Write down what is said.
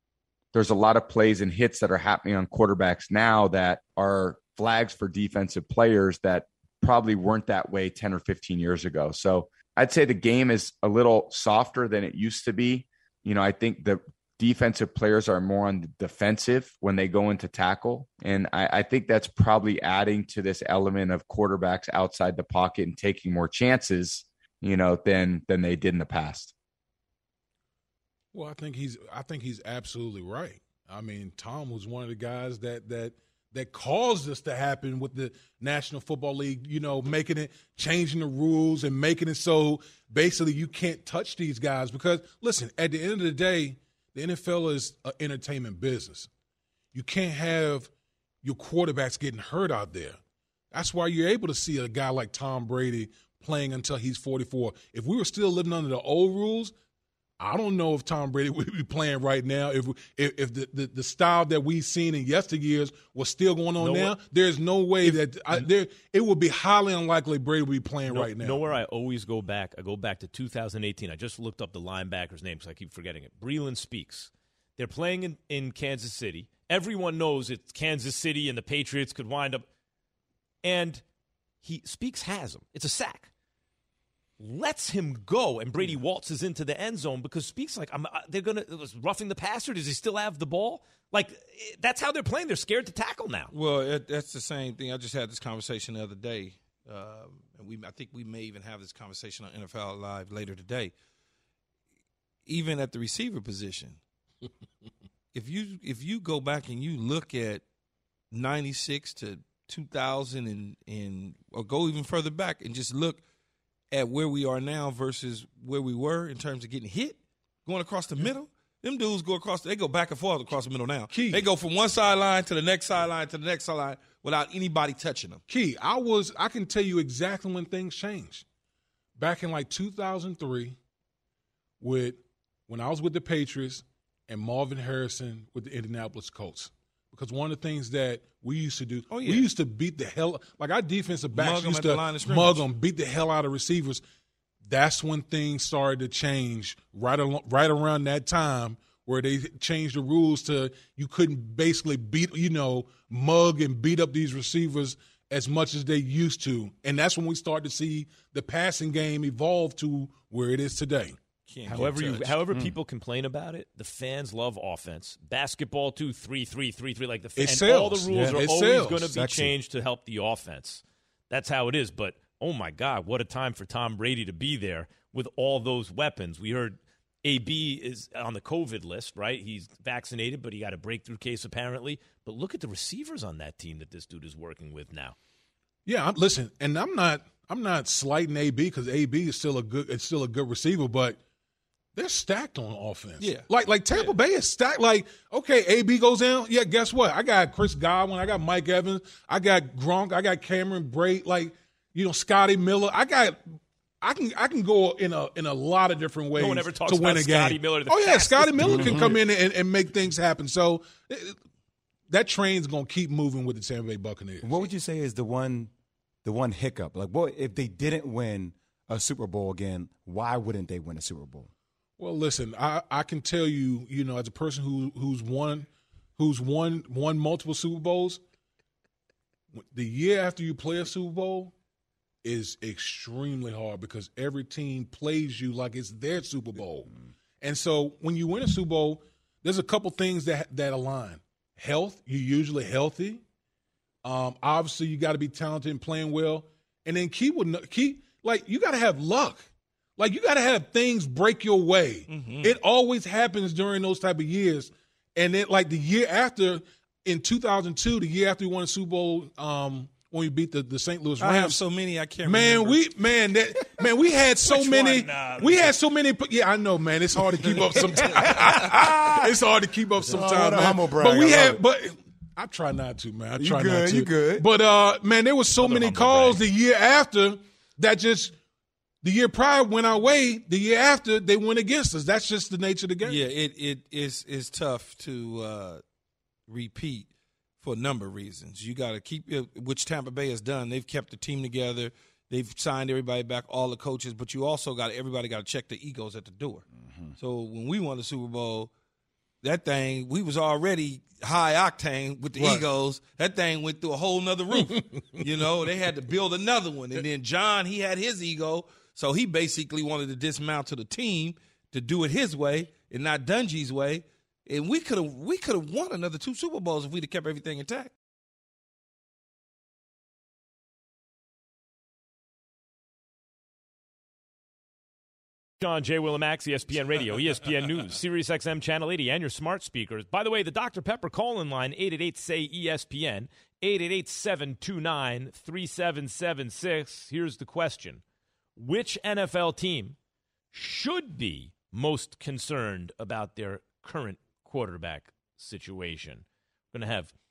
There's a lot of plays and hits that are happening on quarterbacks now that are flags for defensive players that probably weren't that way 10 or 15 years ago. So I'd say the game is a little softer than it used to be. You know, I think the defensive players are more on the defensive when they go into tackle. And I, I, think that's probably adding to this element of quarterbacks outside the pocket and taking more chances, you know, than than they did in the past. Well, I think he's I think he's absolutely right. I mean, Tom was one of the guys that that that caused this to happen with the National Football League, you know, making it changing the rules and making it so basically you can't touch these guys because listen, at the end of the day, the NFL is an entertainment business. You can't have your quarterbacks getting hurt out there. That's why you're able to see a guy like Tom Brady playing until he's 44. If we were still living under the old rules, I don't know if Tom Brady would be playing right now if if, if the, the, the, style that we've seen in yesteryears was still going on now. There's no way that I, there it would be highly unlikely Brady would be playing no, right now. Know where I always go back? I go back to 2018. I just looked up the linebacker's name because I keep forgetting it. Breeland Speaks. They're playing in, in Kansas City. Everyone knows it's Kansas City and the Patriots could wind up. And he Speaks has him. It's a sack lets him go, and Brady waltzes into the end zone because Speaks like, I'm, uh, they're gonna was roughing the passer. Does he still have the ball? Like that's how they're playing. They're scared to tackle now. Well, it, that's the same thing. I just had this conversation the other day, um, and we I think we may even have this conversation on NFL Live later today. Even at the receiver position, if you if you go back and you look at ninety six to two thousand and and or go even further back and just look at where we are now versus where we were in terms of getting hit, going across the middle. Them dudes go across. They go back and forth across the middle now. Key. They go from one sideline to the next sideline to the next sideline without anybody touching them. Key. I was. I can tell you exactly when things changed. Back in like 2003, with when I was with the Patriots and Marvin Harrison with the Indianapolis Colts because one of the things that we used to do, oh, yeah. we used to beat the hell like our defensive backs used to the mug them, beat the hell out of receivers. That's when things started to change right along, right around that time where they changed the rules to you couldn't basically beat you know mug and beat up these receivers as much as they used to, and that's when we started to see the passing game evolve to where it is today. Can't however you, however mm. people complain about it, the fans love offense. Basketball too, three, three, three, three. Like the fans, all the rules yeah, are always going to be Sexy. changed to help the offense. That's how it is. But oh my God, what a time for Tom Brady to be there with all those weapons. We heard AB is on the COVID list, right? He's vaccinated, but he got a breakthrough case apparently. But look at the receivers on that team that this dude is working with now. Yeah, listen, and I'm not I'm not slighting AB because AB is still a good it's still a good receiver, but they're stacked on offense. Yeah. Like like Tampa yeah. Bay is stacked. Like, okay, AB goes down. Yeah, guess what? I got Chris Godwin. I got Mike Evans. I got Gronk. I got Cameron Brate. Like, you know, Scotty Miller. I got I can I can go in a in a lot of different ways no one ever talks to win a game. Scotty Miller. oh yeah, Scotty Miller can come mm-hmm. in and, and make things happen. So it, that train's gonna keep moving with the Tampa Bay Buccaneers. What would you say is the one the one hiccup? Like, what if they didn't win a Super Bowl again? Why wouldn't they win a Super Bowl? Well, listen, I, I can tell you, you know, as a person who who's won who's won won multiple Super Bowls, the year after you play a Super Bowl is extremely hard because every team plays you like it's their Super Bowl. And so when you win a Super Bowl, there's a couple things that that align. Health, you're usually healthy. Um, obviously, you got to be talented and playing well. And then key would key like you got to have luck. Like you got to have things break your way. Mm-hmm. It always happens during those type of years. And then like the year after in 2002, the year after we won the Super Bowl, um, when we beat the, the St. Louis Rams. I have so many I can't. Man, remember. we man that man we had so many. Nah, we had so many. Yeah, I know, man. It's hard to keep up sometimes. it's hard to keep up sometimes, oh, man. But we had, but I try not to, man. I try you good, not to. You good? But uh, man, there was so many calls brag. the year after that just the year prior went our way. The year after, they went against us. That's just the nature of the game. Yeah, it it is is tough to uh, repeat for a number of reasons. You got to keep which Tampa Bay has done. They've kept the team together. They've signed everybody back, all the coaches. But you also got everybody got to check the egos at the door. Mm-hmm. So when we won the Super Bowl, that thing we was already high octane with the right. egos. That thing went through a whole nother roof. you know, they had to build another one, and then Jon he had his ego. So he basically wanted to dismount to the team to do it his way and not Dungy's way. And we could have we could have won another two Super Bowls if we'd have kept everything intact. John J. Max, ESPN Radio, ESPN News, Sirius XM Channel 80, and your smart speakers. By the way, the Dr. Pepper call-in line, 888-SAY-ESPN, 888-729-3776. Here's the question which NFL team should be most concerned about their current quarterback situation? We're going to have